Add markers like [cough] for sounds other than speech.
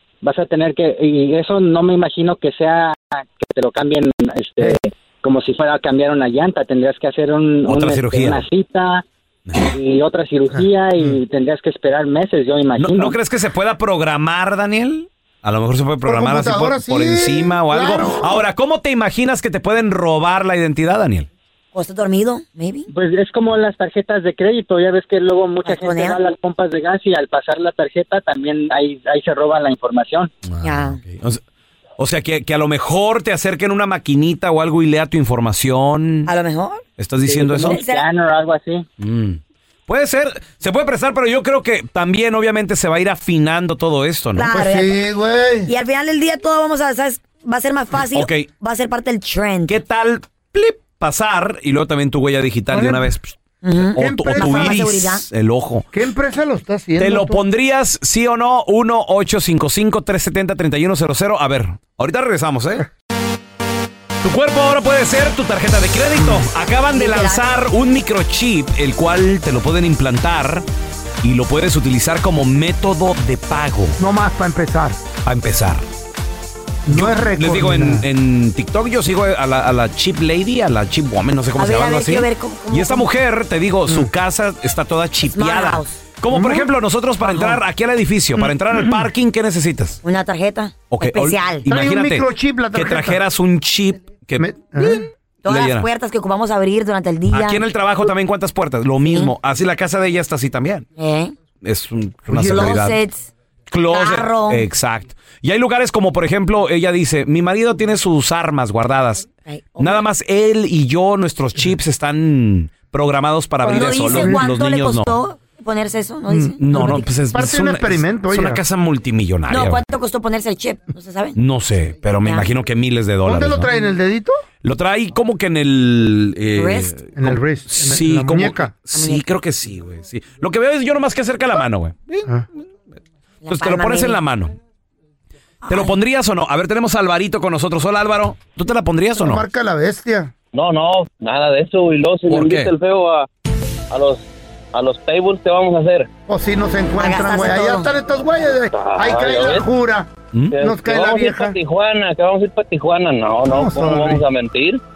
Vas a tener que, y eso no me imagino que sea que te lo cambien este, como si fuera a cambiar una llanta, tendrías que hacer un, Otra un, este, cirugía. Mm. una cita y otra cirugía y tendrías que esperar meses, yo ¿No, imagino. no crees que se pueda programar, Daniel? A lo mejor se puede programar así por, computadora, sí, por encima o algo. claro. Ahora, ¿cómo te imaginas que te pueden robar la identidad, Daniel? ¿O estás dormido? Maybe. Pues es como las tarjetas de crédito, ya ves que luego mucha ¿Las gente clonean? va a las pompas de gas y al pasar la tarjeta también ahí, ahí se roba la información. Ya. O sea, o sea, que, que a lo mejor te acerquen una maquinita o algo y lea tu información. A lo mejor. ¿Estás diciendo eso? Un scanner o algo así. Mm. Puede ser, se puede prestar, pero yo creo que también obviamente se va a ir afinando todo esto, ¿no? Claro. ya- Sí, güey. Y al final del día todo vamos a, ¿sabes? Va a ser más fácil. Ok. Va a ser parte del trend. ¿Qué tal plip, pasar y luego también tu huella digital de una vez? psh, O, tu- o Empresa. tu Más seguridad. iris, el ojo. ¿Qué empresa lo está haciendo? ¿Te lo tú? pondrías sí o no? 1-855-370-3100. A ver, ahorita [laughs] regresamos, ¿eh? Tu cuerpo ahora puede ser tu tarjeta de crédito. Acaban de Literal. lanzar un microchip, el cual te lo pueden implantar y lo puedes utilizar como método de pago. No más para empezar. A empezar. No es Les digo, en, en TikTok yo sigo a la, a la Chip Lady, a la Chip Woman, no sé cómo A se ver, llama a ver, así. quiero ver cómo- cómo- y esta cómo- mujer, te digo, Mm. su casa está toda chipeada. house. Como por ejemplo, nosotros para entrar aquí al edificio, Mm. para entrar al parking, ¿qué necesitas? Una tarjeta Ok, ol- especial. Trae un Imagínate microchip la que tarjeta. trajeras un chip que Me- ¿Eh? ajá. Todas leyera. las puertas que ocupamos abrir durante el día. Aquí en el trabajo también cuántas puertas, lo mismo. Así la casa de ella está así también. ¿Eh? Es un- una seguridad. Closets. Closet. Carro. Exacto. Y hay lugares como, por ejemplo, ella dice, mi marido tiene sus armas guardadas. Ay, oh. Nada más él y yo, nuestros chips están programados para abrir ¿No eso. dice Los, los cuánto le niños no. costó ponerse eso? ¿No dice? No, lo no, platica. pues es, Parte es de un una, experimento, es una oiga. casa multimillonaria. No, güey. ¿cuánto costó ponerse el chip? ¿No se sabe? No sé, pero me Ya. imagino que miles de dólares. ¿Dónde lo ¿no? traen? ¿El dedito? Lo trae como que en el... eh, Wrist. En el wrist. en el- Sí, en la como... muñeca. Sí, muñeca. creo que sí, güey. Sí. Lo que veo es yo nomás que acerca la mano, güey. Ah. Entonces te lo palma, pones en baby. la mano. ¿Te lo pondrías o no? A ver, tenemos a Alvarito con nosotros. Hola, Álvaro. ¿Tú te la pondrías o no? Marca la bestia. No, no, nada de eso, y luego si ¿Por le invita qué? el feo a, a los a los tables te vamos a hacer. O si Oh, nos encuentran, gastarse güey. Allá todo. están estos güeyes. de- Ahí Ah, cae ya la ves. jura. ¿Mm? Que- Nos que cae la vamos a ir vieja. para Tijuana, que vamos a ir para Tijuana. No, no, No, ¿cómo sorry. vamos a mentir?